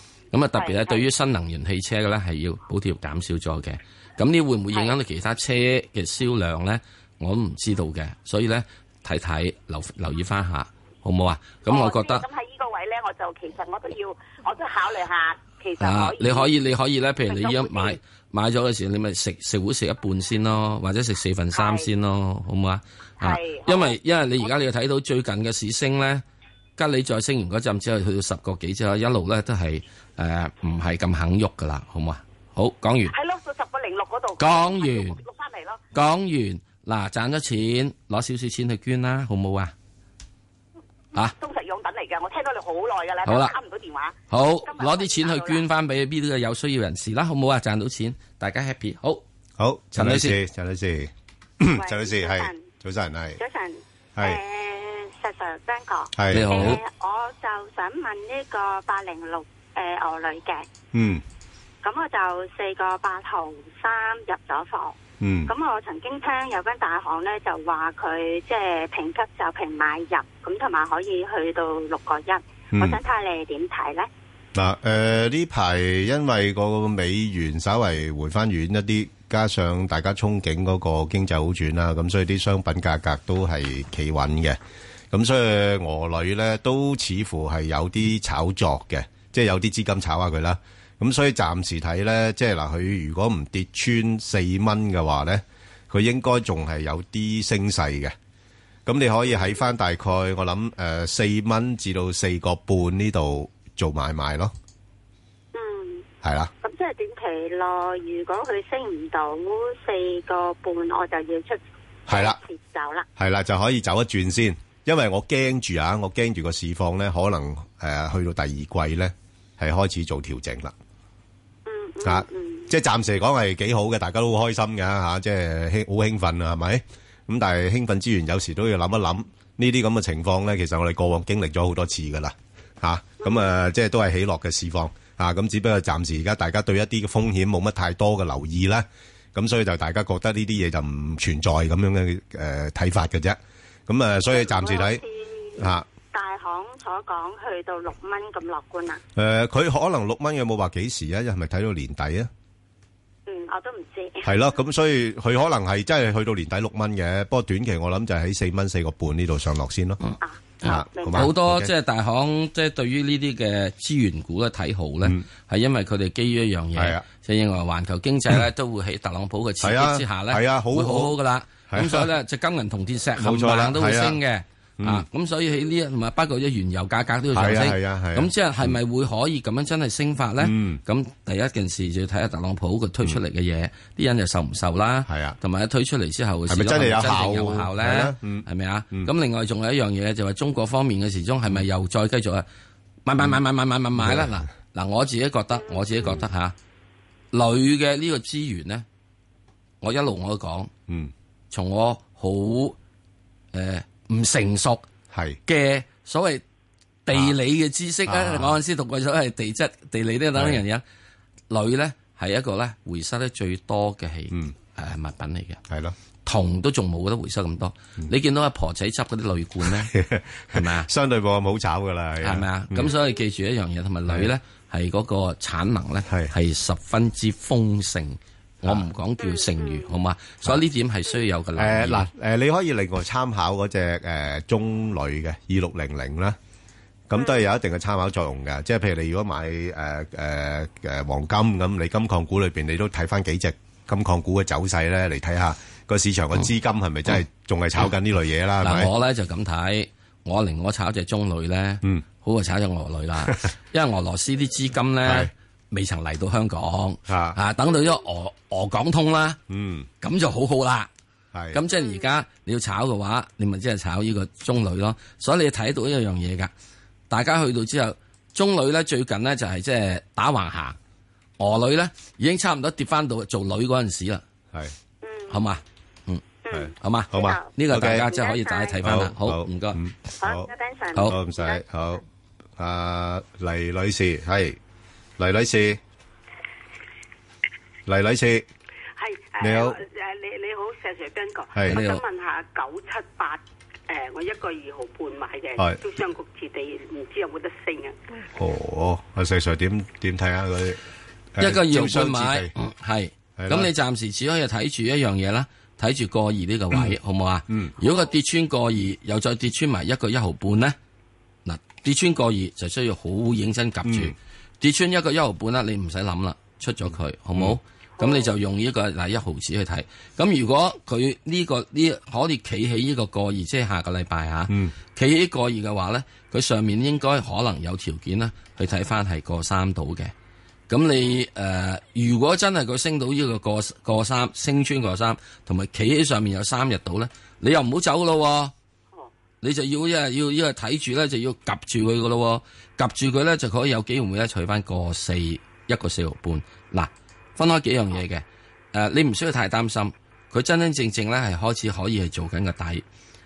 咁啊，特別咧係對於新能源汽車嘅咧係要補貼減少咗嘅。咁呢會唔會影響到其他車嘅銷量咧？我都唔知道嘅，所以咧睇睇留留意翻下，好唔好啊？咁我覺得哦咁喺呢個位咧，我就其實我都要，我都考慮下，其啊實，你可以你可以咧，譬如你咪而咁家會買買咗嘅時候，你咪食食糊食一半先咯，或者食四分三係先咯，好唔好啊？啊係，因為因為你而家你要睇到最近嘅市升咧，吉利再升完嗰陣之後，去到十個幾之後，一路咧都係誒唔係咁肯喐噶啦，好唔好啊？好，講完。係咯，到十個零六嗰度。講完錄翻嚟咯。講完嗱，賺咗錢攞少少錢去捐啦，好唔好啊？嚇，忠實嗯用品嚟嘅，我聽到你好耐㗎啦，好啦打唔到電話。好今日攞啲錢去捐翻俾邊啲嘅有需要人士啦，好唔好啊？賺到錢，大家 happy 好。好，陳陳女女士，陳女士，陳女士係，早早晨晨係，早晨，係诶，石 Sir Ben 哥，係你好誒我就想問呢個八零六诶俄女嘅，嗯咁我就四個八毫三入咗房，嗯咁我曾經聽有間大行咧就話佢即係評級就平買入，咁同埋可以去到六個一，我嗯想睇下你哋點睇咧？嗱，誒呢排因為個美元稍為回翻軟一啲，加上大家憧憬嗰個經濟好轉啦，咁所以啲商品價格都係企穩嘅。咁所以俄女咧都似乎係有啲炒作嘅，即係有啲資金炒下佢啦。咁所以暫時睇咧，即係嗱，佢如果唔跌穿四蚊嘅話咧，佢應該仲係有啲升勢嘅。咁你可以喺翻大概我諗誒四蚊至到四個半呢度做買賣咯，嗯，係啦，咁即係短期內，如果佢升唔到四個半，我就要出係啦，撤走啦。係啦，就可以走一轉先，因為我驚住啊，我驚住個市況咧，可能誒、呃去到第二季咧係開始做調整啦。嗯啊嗯嗯，即係暫時嚟講係幾好嘅，大家都好開心嘅嚇、啊即係興好興奮啊，係咪？咁但係興奮之餘，有時都要諗一諗呢啲咁嘅情況咧。其實我哋過往經歷咗好多次噶啦嚇，咁啊即係都係起落嘅市況啊。咁只不過暫時而家大家對一啲嘅風險冇乜太多嘅留意啦，咁所以就大家覺得呢啲嘢就唔存在咁樣嘅誒睇法嘅啫。咁啊，所以暫時睇嚇。啊大行所講去到六蚊咁樂觀啊？誒，佢、可能六蚊有冇話幾時啊？係咪睇到年底啊？嗯，我都唔知。係咯，咁所以佢可能係真係去到年底六蚊嘅，不過短期我諗就喺四蚊四個半呢度上落先咯。嗯啊，啊明好嘛白。好多 OK 即係大行，即係對於呢啲嘅資源股嘅睇好咧，係因為佢哋基於一樣嗯係嘢啊，就認為環球經濟咧都會喺特朗普嘅刺係啊激之下咧，係啊好會好好噶啦。係啊咁所以咧，就金銀銅鐵石冇錯啦冚唪唥都會升嘅。啊，咁所以喺呢一同埋包括咗原油價格都要上升，係啊係啊係啊咁即係係咪會可以咁樣真係升法咧？嗯咁第一件事就要睇下特朗普佢推出嚟嘅嘢，啲人又受唔受啦？係啊同埋推出嚟之後嘅係咪市真係有係咪正效有效係咧啊？嗯係咪啊？嗯咁另外仲有一樣嘢就係中國方面嘅時鐘係咪又再繼續啊買嗯買買買買買買買啦？嗱嗱，我自己覺得我自己覺得吓，女嘅呢個資源咧，我一路我都講，嗯，從我好誒唔成熟係嘅所謂地理嘅知識咧，啊我嗰陣時讀過所謂地質、地理呢等樣嘢，女咧係一個咧回收得最多嘅係誒嗯物品嚟嘅。係咯，銅都仲冇得回收咁多。嗯你見到阿婆仔執嗰啲鋁 罐咧，係咪啊？相對冇咁好炒噶啦，係啊係咪啊？咁所以記住一樣嘢，同埋鋁咧係嗰個產能咧係係十分之豐盛。我唔講叫剩餘，好嘛？所以呢點係需要有嘅留嗯誒意。嗱誒，你可以另外參考嗰只誒中鋁嘅二六零零啦，咁都係有一定嘅參考作用嘅。即係譬如你如果買誒誒誒黃金咁，你金礦股裏邊你都睇翻幾隻金礦股嘅走勢咧，嚟睇下個市場個資金係咪真係仲係炒緊呢類嘢啦？係嗱，咪？我咧就咁睇，我寧我炒只中女咧，嗯好過炒只俄 女啦，因為俄羅斯啲資金係咧未曾嚟到香港，啊啊，等到咗俄俄港通啦，嗯，咁就好好啦。係咁即係而家你要炒嘅話，你咪即係炒呢個中女咯。所以你睇到一樣嘢㗎，大家去到之後，中女咧最近咧就係即係打橫行，俄女咧已經差唔多跌翻到做女嗰陣時啦，係好嘛？係好嘛？好嘛，呢個大 OK 家即係可以大家睇翻啦。好，唔該。嗯好好，阿 Ben Sir，好好唔使好。啊，黎女士係黎女士，黎女士係誒你好誒你你好，石 Sir 邊個？係我你好想問下九七八誒，我一個二毫半買係嘅，招商局置地，唔知有冇得升啊？哦，阿石 Sir 點點睇下佢一誒個要招商半置買地，嗯係。係啦咁你暫時只可以睇住一樣嘢啦，睇住過二呢個位，好唔好啊？嗯如果佢跌穿過二，又再跌穿埋一個一毫半咧，嗱，跌穿過二就需要好認真夾住。嗯跌穿一個一毫半啦，你唔使諗啦，出咗佢，好冇？咁你就用呢個嗱一毫子去睇。咁如果佢呢、個呢可以企起呢個過二，即係下個禮拜嚇，嗯企起過二嘅話咧，佢上面應該可能有條件啦，去睇翻係過三度嘅。咁你誒、呃如果真係佢升到呢個過過三，升穿過三，同埋企喺上面有三日到咧，你又唔好走咯喎哦，你就要一係要一係睇住咧，就要夾住佢噶咯喎，夾住佢咧就可以有機會咧取翻過四一個四毫半。嗱，分開幾樣嘢嘅，誒、呃你唔需要太擔心，佢真真正正咧係開始可以係做緊個底。